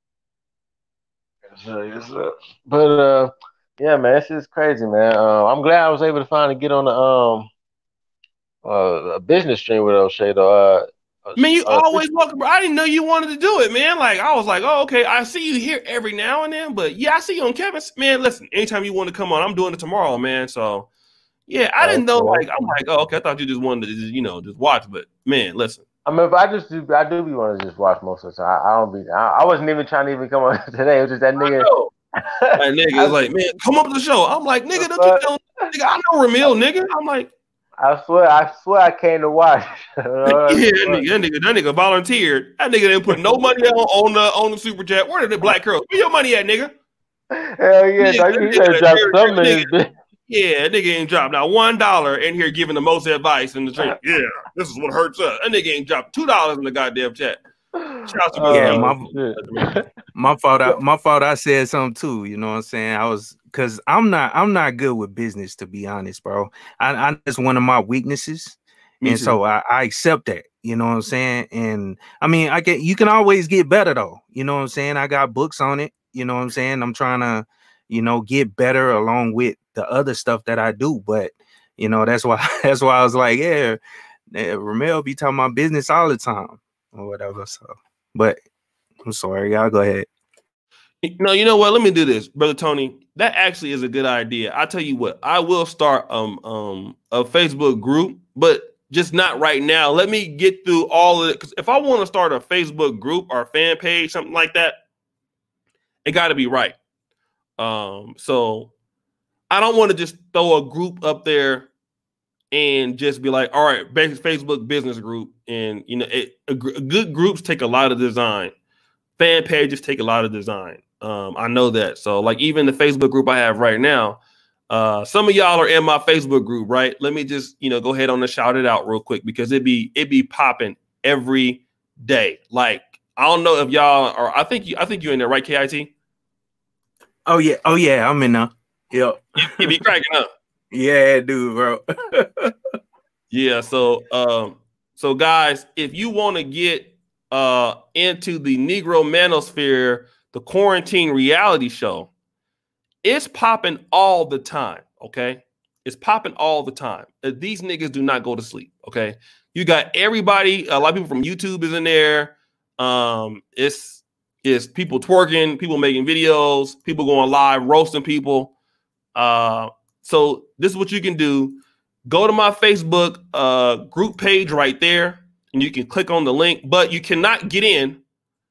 Yes, sir, yes, sir. But uh, yeah, man, it's just crazy, man. Uh, I'm glad I was able to finally get on the um uh, a business stream with Oshay though. Uh, Man, you uh, always welcome. I didn't know you wanted to do it, man. Like I was like, oh, okay. I see you here every now and then, but yeah, I see you on Kevin's. Man, listen, anytime you want to come on, I'm doing it tomorrow, man. So yeah, I didn't know. Like I'm like, oh, okay. I thought you just wanted to, just, you know, just watch. But man, listen. I mean, if I just do, I do be want to just watch most of the time. I, I don't be. I, I, wasn't even trying to even come on today. It was just that nigga. That nigga was like, man, come up to the show. I'm like, nigga, don't you know, nigga, I know Ramil, nigga. I'm like, I swear, I swear, I came to watch. yeah, that nigga, that nigga, that nigga volunteered. That nigga didn't put no money on, on the on the super chat. Where did the black girl? Where your money at, nigga? Hell yeah, nigga, you nigga, drop some nigga, Yeah, nigga ain't dropped now one dollar in here giving the most advice in the chat. Yeah, this is what hurts us. That nigga ain't dropped two dollars in the goddamn chat. Yeah, oh, my, my fault. I, my fault. I said something too. You know what I'm saying? I was because I'm not. I'm not good with business to be honest, bro. I, I that's one of my weaknesses, Me and too. so I, I accept that. You know what I'm saying? And I mean, I can. you can always get better though. You know what I'm saying? I got books on it. You know what I'm saying? I'm trying to, you know, get better along with the other stuff that I do. But you know, that's why that's why I was like, yeah, Ramil be talking about business all the time or whatever. So, but I'm sorry, y'all go ahead. No, you know what? Let me do this, brother Tony. That actually is a good idea. I tell you what, I will start um um a Facebook group, but just not right now. Let me get through all of it. Because if I want to start a Facebook group or fan page, something like that, it got to be right. Um, so I don't want to just throw a group up there and just be like, all right, basic Facebook business group, and you know, it, a, a good groups take a lot of design. Fan pages take a lot of design. Um, I know that. So, like, even the Facebook group I have right now, uh, some of y'all are in my Facebook group, right? Let me just, you know, go ahead on and shout it out real quick because it be it be popping every day. Like, I don't know if y'all are. I think you. I think you're in there, right? Kit. Oh yeah. Oh yeah. I'm in there. Yep. You be cracking up. Yeah, dude, bro. yeah, so um, so guys, if you want to get uh into the Negro Manosphere, the quarantine reality show, it's popping all the time. Okay, it's popping all the time. Uh, these niggas do not go to sleep. Okay, you got everybody. A lot of people from YouTube is in there. Um, it's it's people twerking, people making videos, people going live roasting people. Uh, so this is what you can do. Go to my Facebook uh, group page right there, and you can click on the link. But you cannot get in